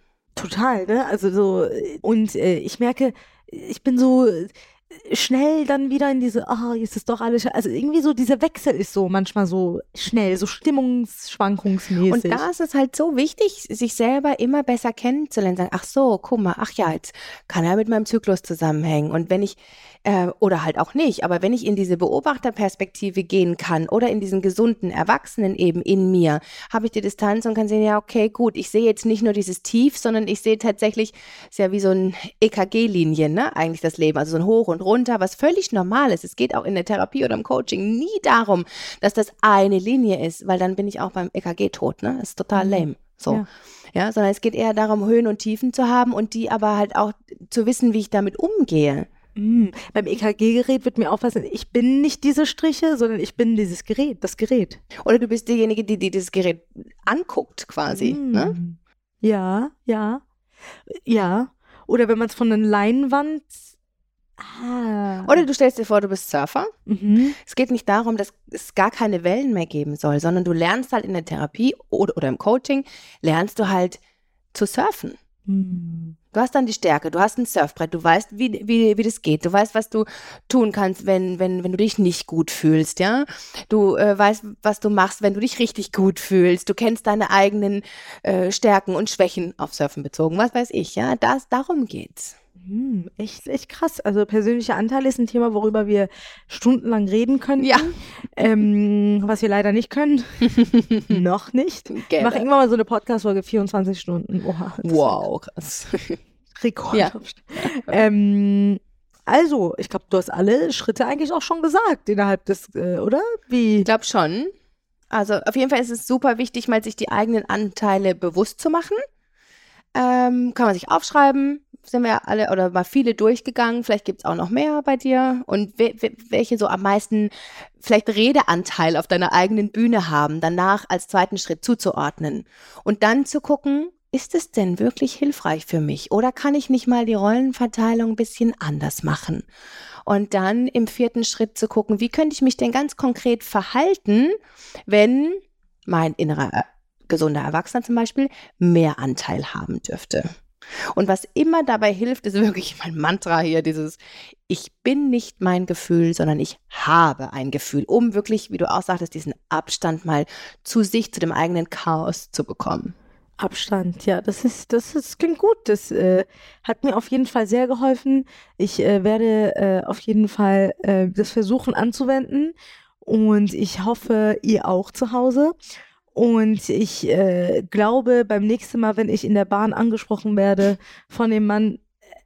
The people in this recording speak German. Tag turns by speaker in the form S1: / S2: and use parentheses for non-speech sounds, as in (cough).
S1: Total, ne? Also so, und äh, ich merke, ich bin so schnell dann wieder in diese, ah, jetzt ist doch alles, sche-" also irgendwie so, dieser Wechsel ist so manchmal so schnell, so stimmungsschwankungsmäßig.
S2: Und da ist es halt so wichtig, sich selber immer besser kennenzulernen. Sagen, ach so, guck mal, ach ja, jetzt kann er mit meinem Zyklus zusammenhängen. Und wenn ich, äh, oder halt auch nicht, aber wenn ich in diese Beobachterperspektive gehen kann oder in diesen gesunden Erwachsenen eben in mir, habe ich die Distanz und kann sehen, ja, okay, gut, ich sehe jetzt nicht nur dieses Tief, sondern ich sehe tatsächlich, ist ja wie so ein EKG-Linie, ne, eigentlich das Leben, also so ein Hoch und runter, was völlig normal ist. Es geht auch in der Therapie oder im Coaching nie darum, dass das eine Linie ist, weil dann bin ich auch beim EKG tot, ne? Das ist total lame. So.
S1: Ja.
S2: Ja. sondern es geht eher darum, Höhen und Tiefen zu haben und die aber halt auch zu wissen, wie ich damit umgehe.
S1: Mm, beim EKG-Gerät wird mir aufpassen, ich bin nicht diese Striche, sondern ich bin dieses Gerät, das Gerät.
S2: Oder du bist diejenige, die, die dieses Gerät anguckt, quasi.
S1: Mm.
S2: Ne?
S1: Ja, ja, ja. Oder wenn man es von einer Leinwand. Ah.
S2: Oder du stellst dir vor, du bist Surfer.
S1: Mhm.
S2: Es geht nicht darum, dass es gar keine Wellen mehr geben soll, sondern du lernst halt in der Therapie oder, oder im Coaching, lernst du halt zu surfen.
S1: Mm.
S2: Du hast dann die Stärke, du hast ein Surfbrett, du weißt, wie, wie, wie das geht, du weißt, was du tun kannst, wenn, wenn, wenn du dich nicht gut fühlst, ja. Du äh, weißt, was du machst, wenn du dich richtig gut fühlst. Du kennst deine eigenen äh, Stärken und Schwächen auf Surfen bezogen, was weiß ich, ja. Das, darum geht's.
S1: Hm, echt, echt krass. Also persönlicher Anteil ist ein Thema, worüber wir stundenlang reden können.
S2: Ja.
S1: Ähm, was wir leider nicht können. (laughs) Noch nicht. Ich
S2: Gerne.
S1: mache irgendwann mal so eine Podcast-Folge 24 Stunden. Oha.
S2: Wow, krass.
S1: Rekord.
S2: Ja. (laughs)
S1: Ähm, also, ich glaube, du hast alle Schritte eigentlich auch schon gesagt innerhalb des, äh, oder? Wie?
S2: Ich glaube schon. Also auf jeden Fall ist es super wichtig, mal sich die eigenen Anteile bewusst zu machen. Ähm, kann man sich aufschreiben, sind wir alle oder mal viele durchgegangen. Vielleicht gibt es auch noch mehr bei dir. Und we we welche so am meisten vielleicht Redeanteil auf deiner eigenen Bühne haben, danach als zweiten Schritt zuzuordnen. Und dann zu gucken, ist es denn wirklich hilfreich für mich? Oder kann ich nicht mal die Rollenverteilung ein bisschen anders machen? Und dann im vierten Schritt zu gucken, wie könnte ich mich denn ganz konkret verhalten, wenn mein innerer gesunder Erwachsener zum Beispiel mehr Anteil haben dürfte. Und was immer dabei hilft, ist wirklich mein Mantra hier, dieses Ich bin nicht mein Gefühl, sondern ich habe ein Gefühl, um wirklich, wie du auch sagtest, diesen Abstand mal zu sich, zu dem eigenen Chaos zu bekommen.
S1: Abstand, ja, das ist, das ist, klingt gut. Das äh, hat mir auf jeden Fall sehr geholfen. Ich äh, werde äh, auf jeden Fall äh, das versuchen anzuwenden und ich hoffe, ihr auch zu Hause. Und ich äh, glaube, beim nächsten Mal, wenn ich in der Bahn angesprochen werde von dem Mann, äh,